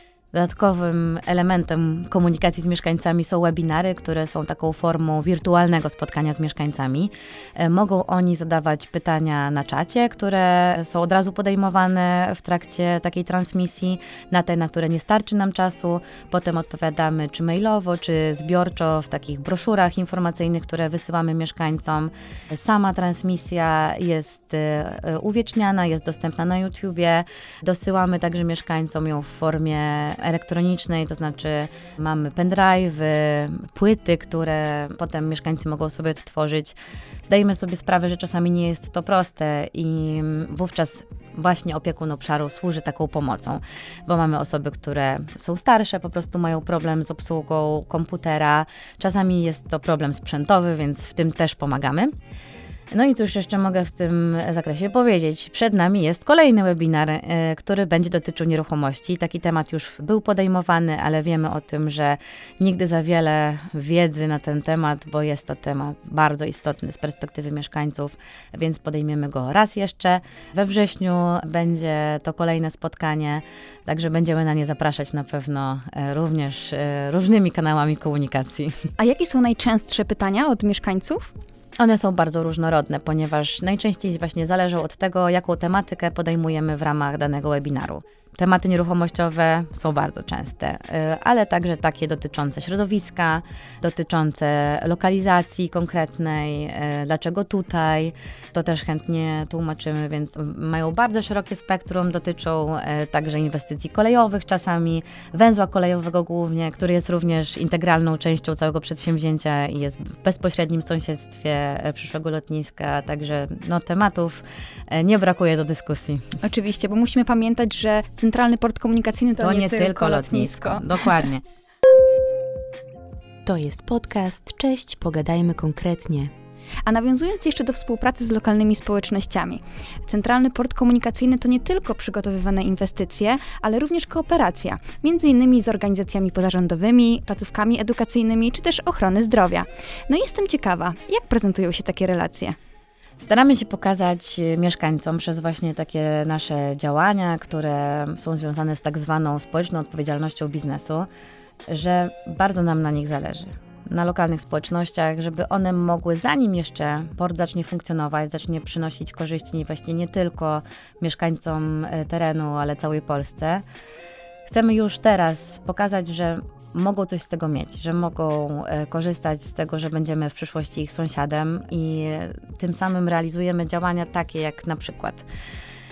Dodatkowym elementem komunikacji z mieszkańcami są webinary, które są taką formą wirtualnego spotkania z mieszkańcami. E, mogą oni zadawać pytania na czacie, które są od razu podejmowane w trakcie takiej transmisji, na te, na które nie starczy nam czasu. Potem odpowiadamy czy mailowo, czy zbiorczo w takich broszurach informacyjnych, które wysyłamy mieszkańcom. Sama transmisja jest e, uwieczniana, jest dostępna na YouTubie. Dosyłamy także mieszkańcom ją w formie elektronicznej, to znaczy mamy pendrive, płyty, które potem mieszkańcy mogą sobie odtworzyć. Zdajemy sobie sprawę, że czasami nie jest to proste i wówczas właśnie opiekun obszaru służy taką pomocą, bo mamy osoby, które są starsze, po prostu mają problem z obsługą komputera. Czasami jest to problem sprzętowy, więc w tym też pomagamy. No i cóż jeszcze mogę w tym zakresie powiedzieć? Przed nami jest kolejny webinar, e, który będzie dotyczył nieruchomości. Taki temat już był podejmowany, ale wiemy o tym, że nigdy za wiele wiedzy na ten temat, bo jest to temat bardzo istotny z perspektywy mieszkańców, więc podejmiemy go raz jeszcze. We wrześniu będzie to kolejne spotkanie, także będziemy na nie zapraszać na pewno e, również e, różnymi kanałami komunikacji. A jakie są najczęstsze pytania od mieszkańców? One są bardzo różnorodne, ponieważ najczęściej właśnie zależą od tego, jaką tematykę podejmujemy w ramach danego webinaru. Tematy nieruchomościowe są bardzo częste, y, ale także takie dotyczące środowiska, dotyczące lokalizacji konkretnej, y, dlaczego tutaj, to też chętnie tłumaczymy, więc mają bardzo szerokie spektrum, dotyczą y, także inwestycji kolejowych czasami, węzła kolejowego głównie, który jest również integralną częścią całego przedsięwzięcia i jest w bezpośrednim sąsiedztwie przyszłego lotniska, także no, tematów nie brakuje do dyskusji. Oczywiście, bo musimy pamiętać, że Centralny Port Komunikacyjny to, to nie, nie, tylko, tylko lotnisko. lotnisko. Dokładnie. To jest podcast. Cześć, pogadajmy konkretnie. A nawiązując jeszcze do współpracy z lokalnymi społecznościami, Centralny Port Komunikacyjny to nie tylko przygotowywane inwestycje, ale również kooperacja, między innymi z organizacjami pozarządowymi, placówkami edukacyjnymi czy też ochrony zdrowia. No i jestem ciekawa, jak prezentują się takie relacje? Staramy się pokazać e, mieszkańcom przez właśnie takie nasze działania, które są związane z tak zwaną społeczną odpowiedzialnością biznesu, że bardzo nam na nich zależy. Na lokalnych społecznościach, żeby one mogły, zanim jeszcze port zacznie funkcjonować, zacznie przynosić korzyści właśnie nie tylko mieszkańcom e, terenu, ale całej Polsce, chcemy już teraz pokazać, że mogą coś z tego mieć, że mogą e, korzystać z tego, że będziemy w przyszłości ich sąsiadem i tym samym realizujemy działania takie jak na przykład